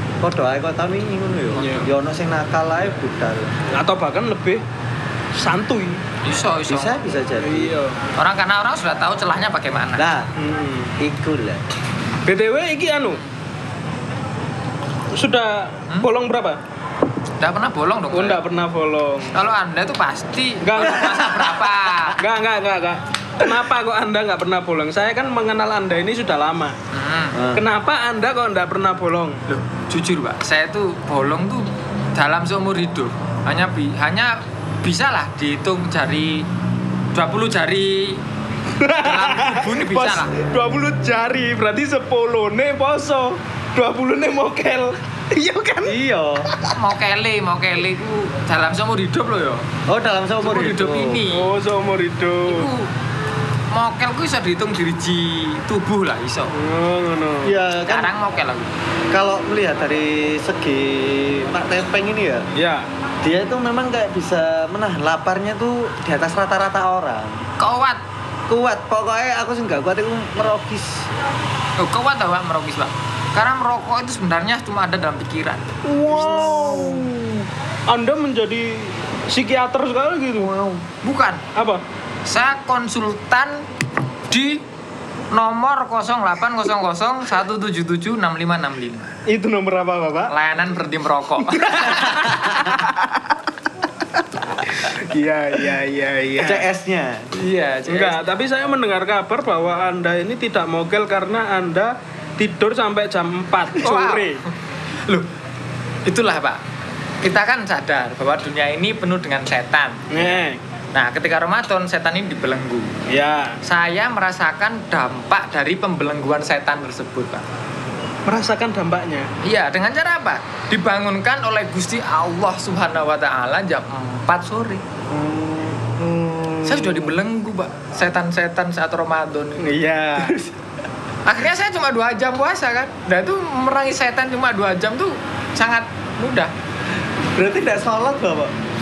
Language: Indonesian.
Podo ae kok tahun ini ngono yo. Iya. Yo ono sing nakal ae budal. atau bahkan lebih santuy iso iso Bisa bisa jadi. iya orang karena orang sudah tahu celahnya bagaimana Nah, hmm. iku lah. btw iki anu sudah Hmm? bolong berapa? Nggak pernah bolong dong Oh, enggak pernah bolong. kalau anda itu pasti Nggak. kalau puasa berapa Enggak, enggak, enggak, enggak. Kenapa kok Anda enggak pernah bolong? Saya kan mengenal Anda ini sudah lama. Hmm. Nah. Kenapa Anda kok enggak pernah bolong? Loh, jujur pak, saya tuh bolong tuh dalam seumur hidup hanya bi hanya bisa lah dihitung jari 20 jari dalam tubuh ini bisa Pos, lah. 20 jari, berarti 10 ne poso. 20 ne mokel. Iya kan? Iya. Mau kele, mau kele ku dalam seumur hidup loh yo. Oh, dalam seumur Seumur hidup ini, Oh, seumur hidup. ku mokel ku bisa dihitung diriji tubuh lah iso. Oh, ngono. Iya, kan Sekarang mokel aku. kalau melihat dari segi Pak Tempeng ini ya, Ya. dia itu memang kayak bisa menahan laparnya tuh di atas rata-rata orang. Kowat, Kuat, pokoknya aku sih nggak kuat itu merokis. oh, kowat tau pak merokis pak. Karena merokok itu sebenarnya cuma ada dalam pikiran. Wow. Anda menjadi psikiater sekali gitu. Bukan, Apa? saya konsultan di nomor 08001776565 Itu nomor apa, Bapak? layanan berhenti merokok Iya, iya, iya, iya. CS-nya. iya Enggak, tapi saya mendengar kabar bahwa Anda ini tidak mogel karena Anda tidur sampai jam 4 sore. loh itulah pak kita kan sadar bahwa dunia ini penuh dengan setan Nih, nah ketika Ramadan setan ini dibelenggu ya. saya merasakan dampak dari pembelengguan setan tersebut pak Merasakan dampaknya. iya dengan cara apa dibangunkan oleh Gusti Allah Subhanahu wa taala jam 4 sore Oh, saya sudah dibelenggu pak setan-setan saat Ramadan ini. Iya. akhirnya saya cuma dua jam puasa kan dan itu memerangi setan cuma dua jam tuh sangat mudah Berarti tidak sholat, Bapak?